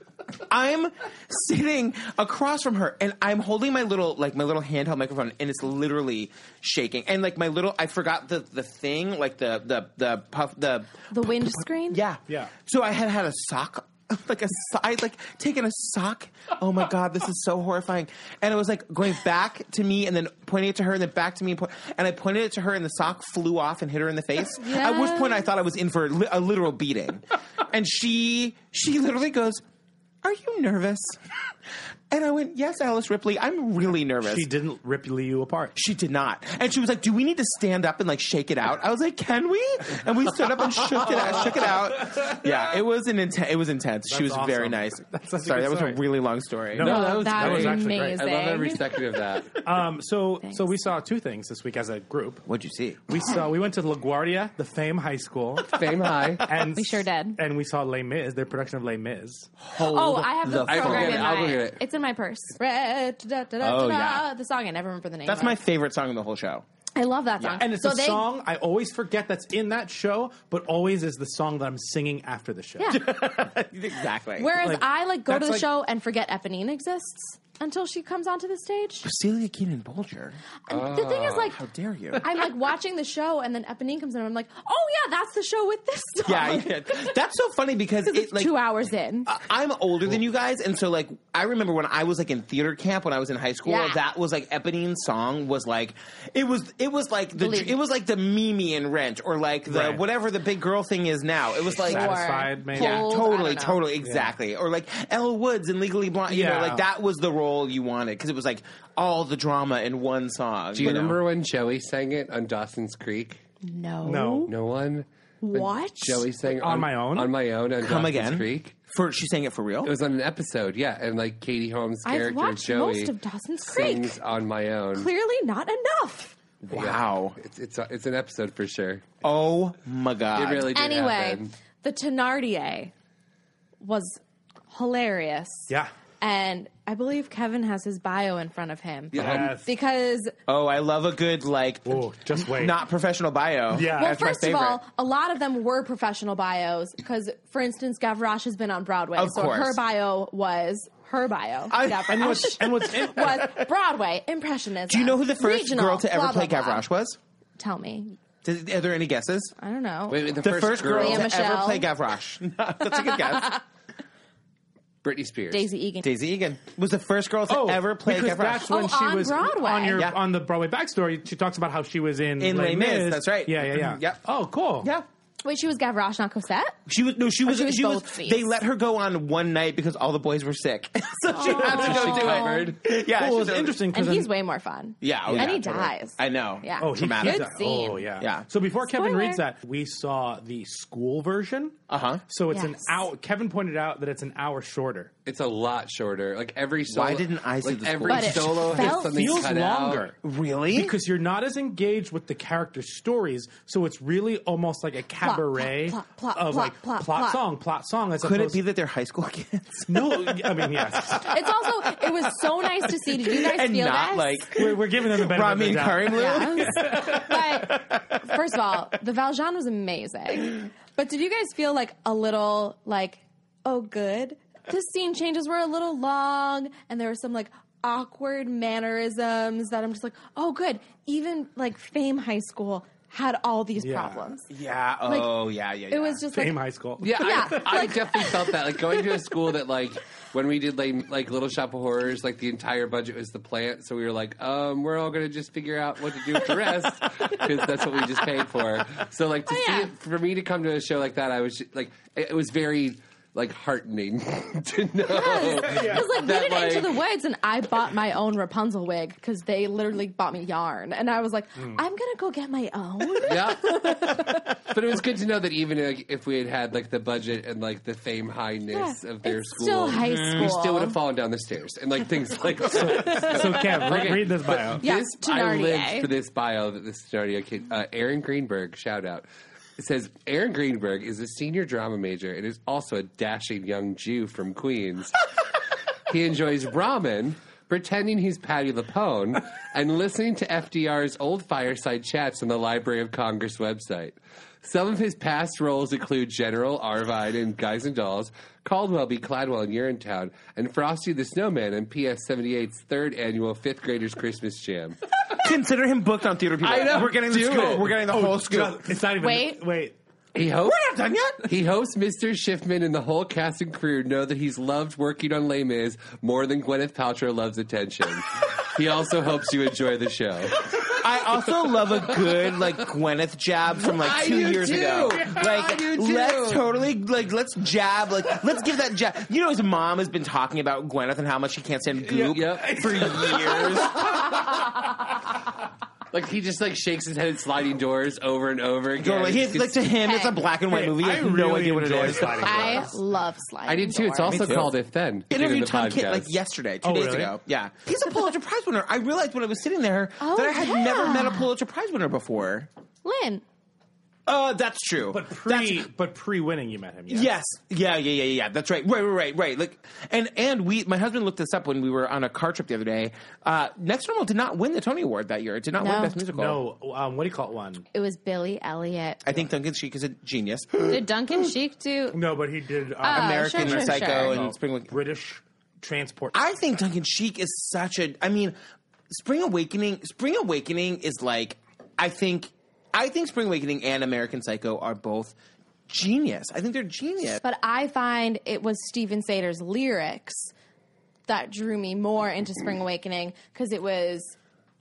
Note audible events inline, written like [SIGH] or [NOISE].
I'm sitting across from her, and I'm holding my little like my little handheld microphone, and it's literally shaking. And like my little, I forgot the the thing, like the the the puff the The windscreen? yeah. Yeah. So I had had a sock, [LAUGHS] like a so- I had, like taken a sock. Oh my god, this is so horrifying. And it was like going back to me and then pointing it to her and then back to me and, point, and I pointed it to her and the sock flew off and hit her in the face. At which point I thought I was in for li- a literal beating. and she she literally goes, "Are you nervous?" And I went, "Yes, Alice Ripley, I'm really nervous." She didn't rip you apart. She did not. And she was like, "Do we need to stand up and like shake it out?" I was like, "Can we?" And we stood up and shook it out, shook it out. Yeah, it was an intense. It was intense. she was That's very awesome. nice. That's such a Sorry, good that was story. a really long story. No, Oh, that was that great. was [LAUGHS] That was actually great. I love every amazing. second of that. Um, so so we saw two things this week as a group. What'd you see? We saw we went to LaGuardia, the Fame High School, Fame high. and We sure did. And we saw Les Mis, their production of Les Mis. Oh, I have the, the phone. program I'll in go get it. I'll my. go get it. It's in my purse. Red, da, da, da, Oh, da, yeah. The song I never remember the name. That's of. my favorite song in the [LAUGHS] whole show. [LAUGHS] I love that song. And it's so a they, song I always forget that's in that show, but always is the song that I'm singing after the show. [LAUGHS] Yeah. [LAUGHS] Exactly. Whereas like, I like go to that's the like- show and forget Eponine exists until she comes onto the stage. Celia Keenan Bolger. And the thing is, like, How dare you? I'm like watching the show, and then Eponine comes in, and I'm like, oh yeah, that's the show with this song. yeah, yeah, that's so funny because Because it it's like two hours in. I'm older than you guys, and so like I remember when I was like in theater camp when I was in high school. Yeah. That was like Eponine's song was like it was it was like the Believe. it was like the Mimi in Rent or like the Right. whatever the big girl thing is now. It was like Satisfied, maybe. yeah, Cold, I don't totally, know. totally, exactly. Or like Elle Woods in Legally Blonde. You know, Yeah. like that was the role you wanted because it was like all the drama in one song. Do you know? remember when Joey sang it on Dawson's Creek? No. No. No one. When What? Joey sang On My Own? On my own on Come Dawson's again? Creek. For she sang it for real. It was on an episode, yeah, and like Katie Holmes' I've character watched Joey most of Dawson's Creek. sings on my own. Clearly not enough. Yeah. wow. it's it's a, it's an episode for sure. Oh my It god. really did Anyway, happen. the Tenardier was hilarious. Yeah. And I believe Kevin has his bio in front of him. Yes. Because, Oh, I love a good like Oh, just wait. not professional bio. Yeah. well, That's my first of favorite. all, a lot of them were professional bios. Because, for instance, Gavroche has been on Broadway. Of so course. her bio was her [LAUGHS] bio. I- Gavroche and what's and what's in, [LAUGHS] was Broadway, Impressionism. Do you know who the first regional, girl to ever blah, play blah, blah. Gavroche was? Tell me. Did, are there any guesses? I don't know. Wait, wait, the, The first, girl, Leah to ever Michele. play Gavroche. [LAUGHS] No, That's a [LAUGHS] good guess. Britney Spears. Daisy Egan. Daisy Egan was the first girl to Oh, ever play because Gavroche. That's when Oh, she on was Broadway. on your Yeah. on the Broadway backstory. She talks about how she was in In Les Mis, that's right. Mm-hmm. Yeah, yeah, yeah. Yep. Oh, cool. yeah. Wait, she was Gavroche, not Cosette? She was no, she was she was she was. both seats. They let her go on one night because all the boys were sick, [LAUGHS] so she had to go She do covered. it. Yeah, Well, it was she did. interesting And because he's way more fun. Yeah, oh, And yeah, he totally. dies. I know. Yeah. Oh, he, he Traumatic. did. Good scene. Oh, yeah. Yeah. So before Kevin Spoiler. reads that, we saw the school version. Uh huh. So it's an Yes. hour. Kevin pointed out that it's an hour shorter It's a lot shorter. Like every solo. Why didn't I see like this every before? But it solo has felt- something feels cut longer. out. Really? Because you're not as engaged with the characters' stories, so it's really almost like a plot, cabaret plot, plot, of plot, like plot, plot. song, plot song. As could it opposed be that they're high school [LAUGHS] kids? [LAUGHS] no? I [LAUGHS] mean, yes, It's also it was so nice to see. Did you guys and feel not this? like we're, we're giving them the benefit Rami of and the doubt. Karim Lou? [LAUGHS] but first of all, the Valjean was amazing. But did you guys feel like a little like, oh, good? The scene changes were a little long, and there were some like awkward mannerisms that I'm just like, oh, good. Even like Fame High School had all these Yeah. problems. Yeah. Like, Oh, yeah, yeah, yeah. It was just Same like [LAUGHS] high school. Yeah, Yeah, I, like- I definitely felt that. Like going to a school that, like, when we did like, like Little Shop of Horrors, like the entire budget was the plant. So we were like, um, we're all gonna just figure out what to do with the rest because that's what we just paid for. So like to Oh, yeah. see it, for me to come to a show like that, I was ju- like, it, it was very like heartening [LAUGHS] to know. Because like we That, did like- Into the Woods, and I bought my own Rapunzel wig because they literally bought me yarn, and I was like, I'm gonna go get my own. [LAUGHS] yeah. But it was good to know that even like, if we had had like the budget and like the fame highness Yeah, of their it's school, still high we school. still would have fallen down the stairs and like things like that. [LAUGHS] So Kev, re- read this bio. Yeah, this, I Tenardier. lived for this bio that this Tenardier kid, uh, Aaron Greenberg, shout out. It says Aaron Greenberg is a senior drama major and is also a dashing young Jew from Queens. he enjoys ramen, pretending he's Patty LaPone, and listening to FDR's old fireside chats on the Library of Congress website. Some of his past roles include General Arvine in Guys and Dolls, Caldwell B. Cladwell in Urinetown, and Frosty the Snowman in PS 78's third annual fifth graders Christmas jam. Consider him booked on theater people. I know. We're getting the Do scoop. it. We're getting the whole scoop. Oh, It's not even. Wait. wait. He hosts, We're not done yet. He hosts Mr. Schiffman and the whole cast and crew know that he's loved working on Les Mis more than Gwyneth Paltrow loves attention. he also hopes you enjoy the show. I also love a good like Gwyneth jab from like I two do years too. ago. I Like do too. let's totally like let's jab like let's give that jab. You know his mom has been talking about Gwyneth and how much she can't stand goop yep. for years. Like he just like shakes his head at sliding doors over and over again. totally. He, It's- like to him, it's a Hey. black and white Hey, movie. He I has no really idea what it enjoy is. sliding I doors. love sliding. I did too. It's Door. also too. called If Then. I interviewed during the Tom Kitt podcast. like yesterday, two Oh, days really? ago. Yeah, he's a Pulitzer Prize winner. I realized when I was sitting there Oh, that I had yeah. never met a Pulitzer Prize winner before. Lynn. Uh, that's true. But That's- pre, but pre-winning, you met him. Yes. Yes. Yeah, yeah, yeah, yeah. That's right. Right, right, right, right. Like and and we my husband looked this up when we were on a car trip the other day. Uh Next Normal did not win the Tony Award that year. It did not win No. Best Musical. No. Um, what do you call it? One. It was Billy Elliot. I think Duncan Sheik is a genius. Did oh. Duncan Sheik do? No, but he did. Um, American sure, sure, Psycho Uh, sure. and Spring Awakening. British transport. I think Duncan Sheik is such a I mean, Spring Awakening Spring Awakening is like I think I think Spring Awakening and American Psycho are both genius. I think they're genius. But I find it was Steven Sater's lyrics that drew me more into Mm. Spring Awakening because it was